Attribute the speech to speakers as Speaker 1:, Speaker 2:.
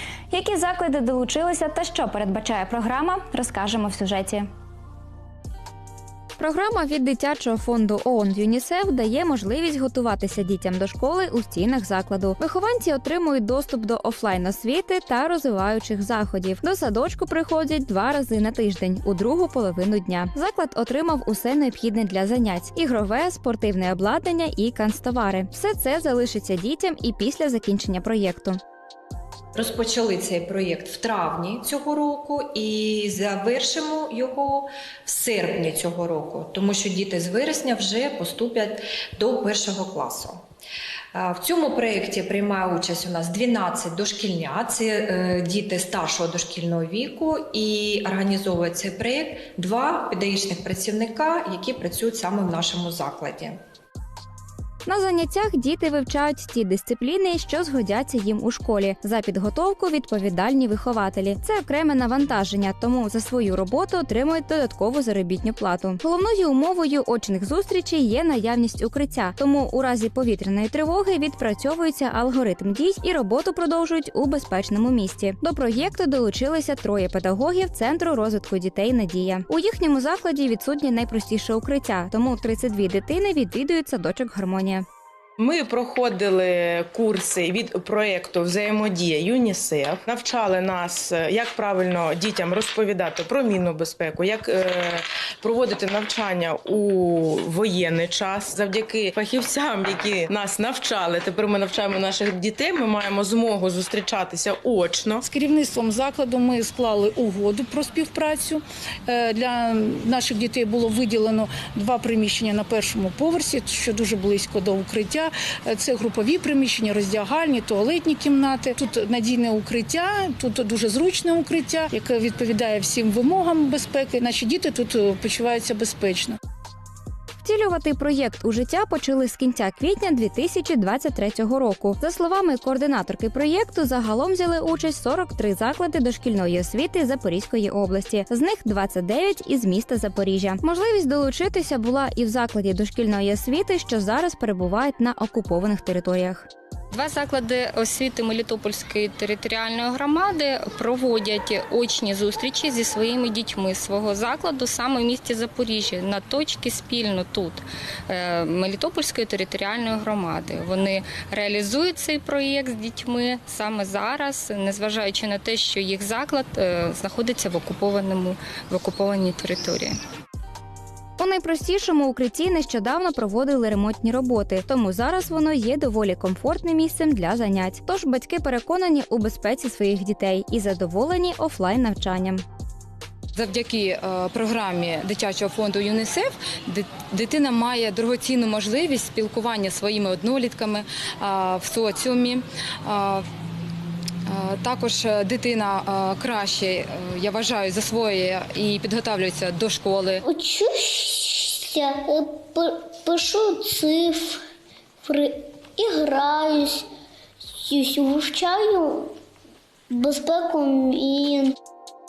Speaker 1: Які заклади долучилися та що передбачає програма, розкажемо в сюжеті. Програма від дитячого фонду ООН ЮНІСЕФ дає можливість готуватися дітям до школи у стінах закладу. Вихованці отримують доступ до офлайн освіти та розвиваючих заходів. До садочку приходять два рази на тиждень у другу половину дня. Заклад отримав усе необхідне для занять: ігрове, спортивне обладнання і канцтовари. Все це залишиться дітям і після закінчення проєкту.
Speaker 2: Розпочали цей проєкт в травні цього року і завершимо його в серпні цього року, тому що діти з вересня вже поступлять до першого класу. В цьому проєкті приймає участь у нас 12 дошкільнят, це е, діти старшого дошкільного віку, і організовує цей проєкт два педагогічних працівника, які працюють саме в нашому закладі.
Speaker 1: На заняттях діти вивчають ті дисципліни, що згодяться їм у школі. За підготовку відповідальні вихователі. Це окреме навантаження, тому за свою роботу отримують додаткову заробітну плату. Головною умовою очних зустрічей є наявність укриття. Тому у разі повітряної тривоги відпрацьовується алгоритм дій і роботу продовжують у безпечному місці. До проєкту долучилися троє педагогів центру розвитку дітей Надія. У їхньому закладі відсутнє найпростіше укриття, тому 32 дитини відвідують садочок гармонія.
Speaker 3: Ми проходили курси від проєкту Взаємодія ЮНІСЕФ. Навчали нас, е, як правильно дітям розповідати про мінну безпеку, як е, проводити навчання у воєнний час. Завдяки фахівцям, які нас навчали. Тепер ми навчаємо наших дітей. Ми маємо змогу зустрічатися очно.
Speaker 4: З керівництвом закладу ми склали угоду про співпрацю. Е, Для наших дітей було виділено два приміщення на першому поверсі, що дуже близько до укриття. Е, Це групові приміщення, роздягальні, туалетні кімнати. Тут надійне укриття, тут дуже зручне укриття, яке відповідає всім вимогам безпеки. Наші діти тут е, почуваються безпечно.
Speaker 1: Втілювати проєкт у життя почали з кінця квітня 2023 року. За словами координаторки проєкту, загалом взяли участь 43 заклади дошкільної освіти Запорізької області. З них 29 із міста Запоріжжя. Можливість долучитися була і в закладі дошкільної освіти, що зараз перебувають на окупованих територіях.
Speaker 5: Два заклади освіти Мелітопольської територіальної громади проводять очні зустрічі зі своїми дітьми свого закладу саме в місті Запоріжжя на точці спільно тут е, Мелітопольської територіальної громади. Вони реалізують цей проєкт з дітьми саме зараз, незважаючи на те, що їх заклад е, знаходиться в окупованому в окупованій території.
Speaker 1: У найпростішому укритті нещодавно проводили ремонтні роботи, тому зараз воно є доволі комфортним місцем для занять. Тож батьки переконані у безпеці своїх дітей і задоволені офлайн навчанням.
Speaker 6: Завдяки е, програмі дитячого фонду ЮНІСЕФ ди- дитина має дорогоцінну можливість спілкування своїми однолітками е, в соціумі. Е, Також е, дитина е, краще, я вважаю, засвоює і підготовлюється до школи.
Speaker 7: Учуся, пишу цифри, і граюсь, вивчаю безпеку мін.